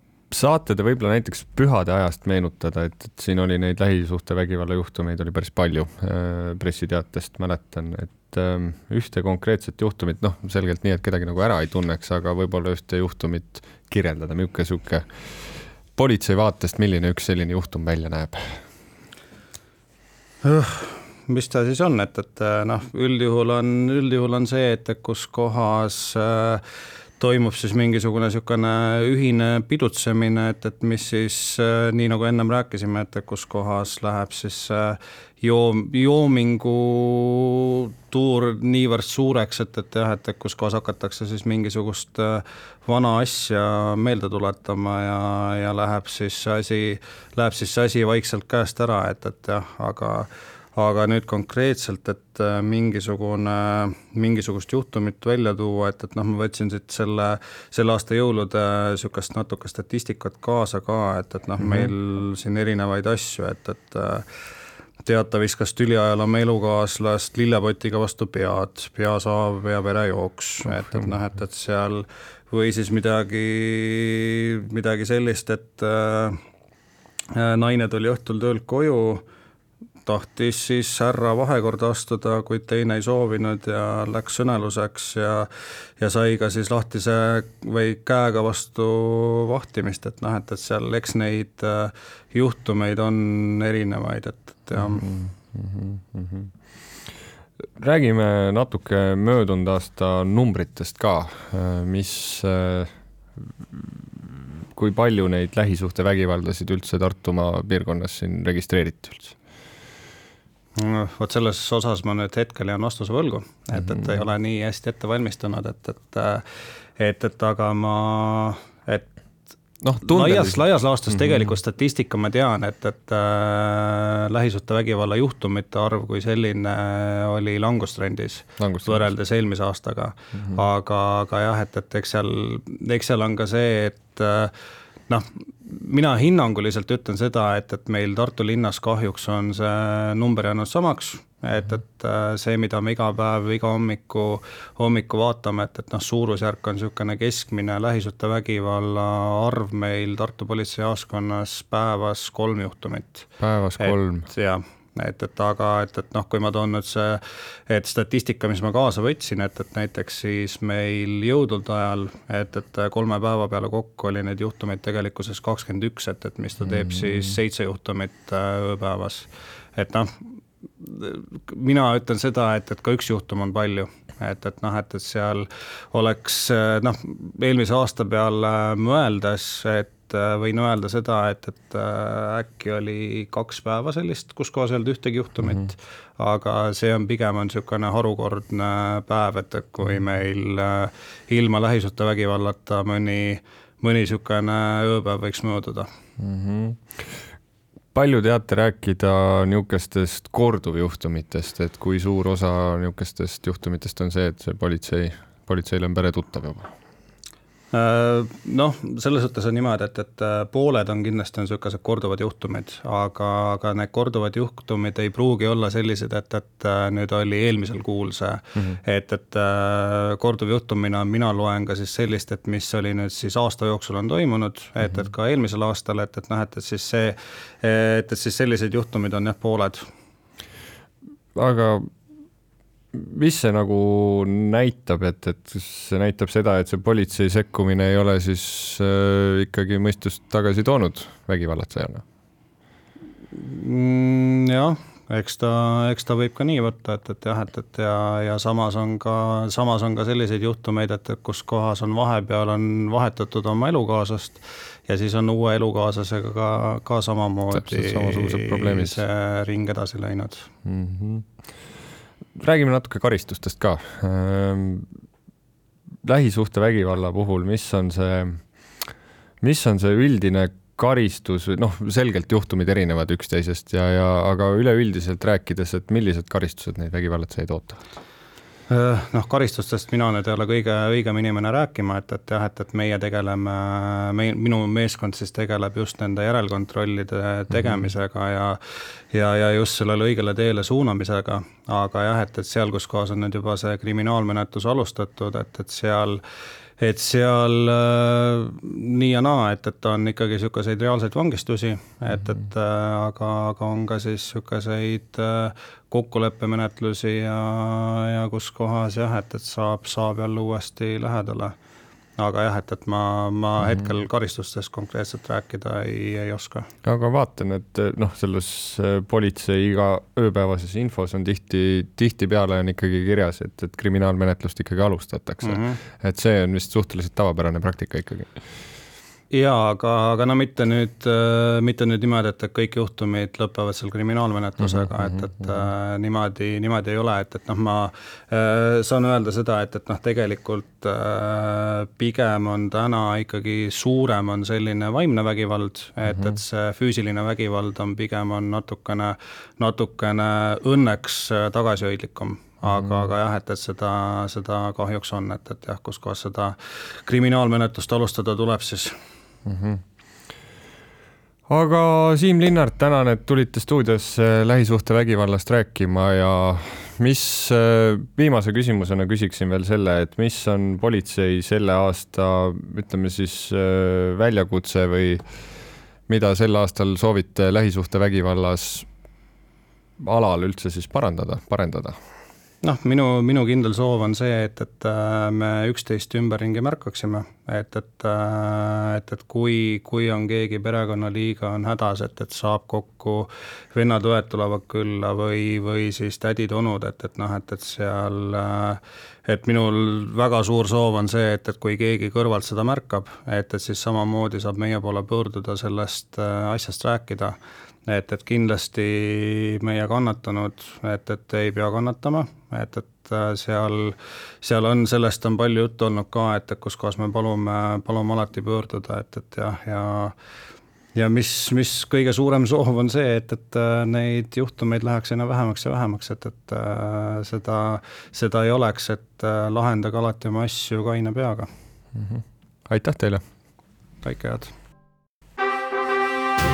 saate te võib-olla näiteks pühade ajast meenutada, et, et siin oli neid lähisuhtevägivalla juhtumeid oli päris palju äh, pressiteatest mäletan, et äh, ühte konkreetset juhtumit, noh, selgelt nii, et kedagi nagu ära ei tunneks, aga võib-olla ühte juhtumit kirjeldada, milline sihuke politsei vaatest, milline üks selline juhtum välja näeb? mis ta siis on, et, et noh, üldjuhul on, üldjuhul on see, et kus kohas äh, toimub siis mingisugune niisugune ühine pidutsemine, et, et mis siis äh, nii nagu ennem rääkisime, et kus kohas läheb siis äh, joom, joomingu tuur niivõrd suureks, et, et jah, et kus kohas hakatakse siis mingisugust äh, vana asja meelde tuletama ja, ja läheb siis see asi, läheb siis see asi vaikselt käest ära, et, et jah, aga aga nüüd konkreetselt, et äh, mingisugune, mingisugust juhtumit välja tuua, et, et noh, ma võtsin siit selle, selle aasta jõulude niisugust natuke statistikat kaasa ka, et, et noh mm, -hmm. meil siin erinevaid asju, et, et äh, teata viskas tüliajal oma elukaaslast lillepotiga vastu pead, peasaav ja verejooks, et, et noh, et, et seal või siis midagi, midagi sellist, et äh, naine tuli õhtul töölt koju tahtis siis härra vahekorda astuda, kuid teine ei soovinud ja läks sõneluseks ja ja sai ka siis lahtise või käega vastu vahtimist, et noh, et, et seal eks neid äh, juhtumeid on erinevaid, et, et jah mm. -hmm, mm -hmm. räägime natuke möödunud aasta numbritest ka, äh, mis äh, kui palju neid lähisuhtevägivaldasid üldse Tartumaa piirkonnas siin registreeriti üldse? Vot selles osas ma nüüd hetkel jään vastuse võlgu, et, et ei mhm. ole nii hästi ette valmistunud, et, et et, et aga ma, et noh, laias, laias laastus mm -hmm. tegelikult statistika ma tean, et, et äh, lähisuhtevägivalla juhtumite arv kui selline oli langustrendis, langustrendis. võrreldes eelmise aastaga mm. -hmm. aga, aga jah, et, et eks seal, eks seal on ka see, et äh, noh, mina hinnanguliselt ütlen seda, et, et meil Tartu linnas kahjuks on see number jäänud samaks, et, et äh, see, mida me iga päev, iga hommiku, hommiku vaatame, et, et noh, suurusjärk on niisugune keskmine lähisuhtevägivalla arv meil Tartu politseijaoskonnas päevas kolm juhtumit. päevas kolm? jah et, et aga et, et noh, kui ma toon nüüd see, et statistika, mis ma kaasa võtsin, et, et näiteks siis meil jõudude ajal, et, et kolme päeva peale kokku oli neid juhtumeid tegelikkuses kakskümmend üks, et, et mis ta teeb mm. siis seitse juhtumit äh, ööpäevas. et noh, mina ütlen seda, et, et ka üks juhtum on palju et, et noh, et, et seal oleks noh, eelmise aasta peale mõeldes, et et äh, võin öelda seda, et, et äh, äkki oli kaks päeva sellist, kus kohas ei olnud ühtegi juhtumit mm, -hmm. aga see on pigem on niisugune harukordne päev, et, et kui mhm. meil äh, ilma lähisuhtevägivallata mõni, mõni niisugune ööpäev võiks mööduda mm. -hmm palju teate rääkida niisugustest korduvjuhtumitest, et kui suur osa niisugustest juhtumitest on see, et see politsei, politseil on peretuttav juba? Äh, noh, selles suhtes on niimoodi, et, et äh, pooled on kindlasti on niisugused korduvad juhtumid, aga, aga need korduvad juhtumid ei pruugi olla sellised, et, et äh, nüüd oli eelmisel kuul see mm, -hmm. et, et korduv juhtumina mina loen ka siis sellist, et mis oli nüüd siis aasta jooksul on toimunud, et, et ka eelmisel aastal, et, et noh, et, et siis see, et, et siis sellised juhtumid on jah, pooled. aga mis see nagu näitab, et, et see näitab seda, et see politsei sekkumine ei ole siis äh, ikkagi mõistust tagasi toonud vägivallatsejana mm,? jah, eks ta, eks ta võib ka nii võtta, et, et jah, et, et ja, ja samas on ka, samas on ka selliseid juhtumeid, et, et kus kohas on vahepeal on vahetatud oma elukaaslast ja siis on uue elukaaslasega ka, ka samamoodi see ring edasi läinud mm. -hmm räägime natuke karistustest ka. Ehm, lähisuhtevägivalla puhul, mis on see, mis on see üldine karistus noh, selgelt juhtumid erinevad üksteisest ja, ja aga üleüldiselt rääkides, et millised karistused neid vägivallatsejaid ootavad? Äh, noh, karistustest mina nüüd ei ole kõige õigem inimene rääkima, et, et jah, et, et meie tegeleme, meil, minu meeskond siis tegeleb just nende järelkontrollide tegemisega ja ja, ja just sellele õigele teele suunamisega, aga jah, et, et seal, kus kohas on nüüd juba see kriminaalmenetlus alustatud, et, et seal et seal äh, nii ja naa, et, et on ikkagi niisuguseid reaalseid vangistusi, et, et äh, aga, aga on ka siis niisuguseid äh, kokkuleppemenetlusi ja, ja kus kohas jah, et, et saab, saab jälle uuesti lähedale aga jah, et, et ma, ma mm. hetkel karistustest konkreetselt rääkida ei, ei oska. aga vaatan, et noh, selles äh, politsei iga ööpäevases infos on tihti, tihtipeale on ikkagi kirjas, et, et kriminaalmenetlust ikkagi alustatakse mm. -hmm. et see on vist suhteliselt tavapärane praktika ikkagi jaa, aga, aga no mitte nüüd, äh, mitte nüüd niimoodi, et, et kõik juhtumid lõpevad seal kriminaalmenetlusega mm, -hmm, et, et äh, niimoodi, niimoodi ei ole, et, et noh, ma äh, saan öelda seda, et, et noh, tegelikult äh, pigem on täna ikkagi suurem on selline vaimne vägivald, et mm, -hmm. et see füüsiline vägivald on pigem on natukene, natukene õnneks äh, tagasihoidlikum aga mm., aga jah, et, et seda, seda kahjuks on, et, et jah, kus kohas seda kriminaalmenetlust alustada tuleb, siis mm. -hmm. aga Siim Linnart, tänan, et tulite stuudiosse lähisuhtevägivallast rääkima ja mis viimase küsimusena küsiksin veel selle, et mis on politsei selle aasta, ütleme siis väljakutse või mida sel aastal soovite lähisuhtevägivallas alal üldse siis parandada, parendada? Noh, minu, minu kindel soov on see, et, et äh, me üksteist ümberringi märkaksime, et, et, äh, et, et kui, kui on keegi perekonnaliige on hädas, et, et saab kokku vennad-õed tulevad külla või, või siis tädid-onud, et, et noh, et, et seal äh, et minul väga suur soov on see, et, et kui keegi kõrvalt seda märkab, et, et siis samamoodi saab meie poole pöörduda, sellest asjast rääkida et, et kindlasti meie kannatanud, et, et ei pea kannatama, et, et äh, seal, seal on, sellest on palju juttu olnud ka, et, et kus kohas me palume, palume alati pöörduda, et, et jah, ja ja mis, mis kõige suurem soov on see, et, et äh, neid juhtumeid läheks aina vähemaks ja vähemaks, et, et äh, seda, seda ei oleks, et lahendage alati oma asju kaine peaga mm. -hmm. aitäh teile! kõike head!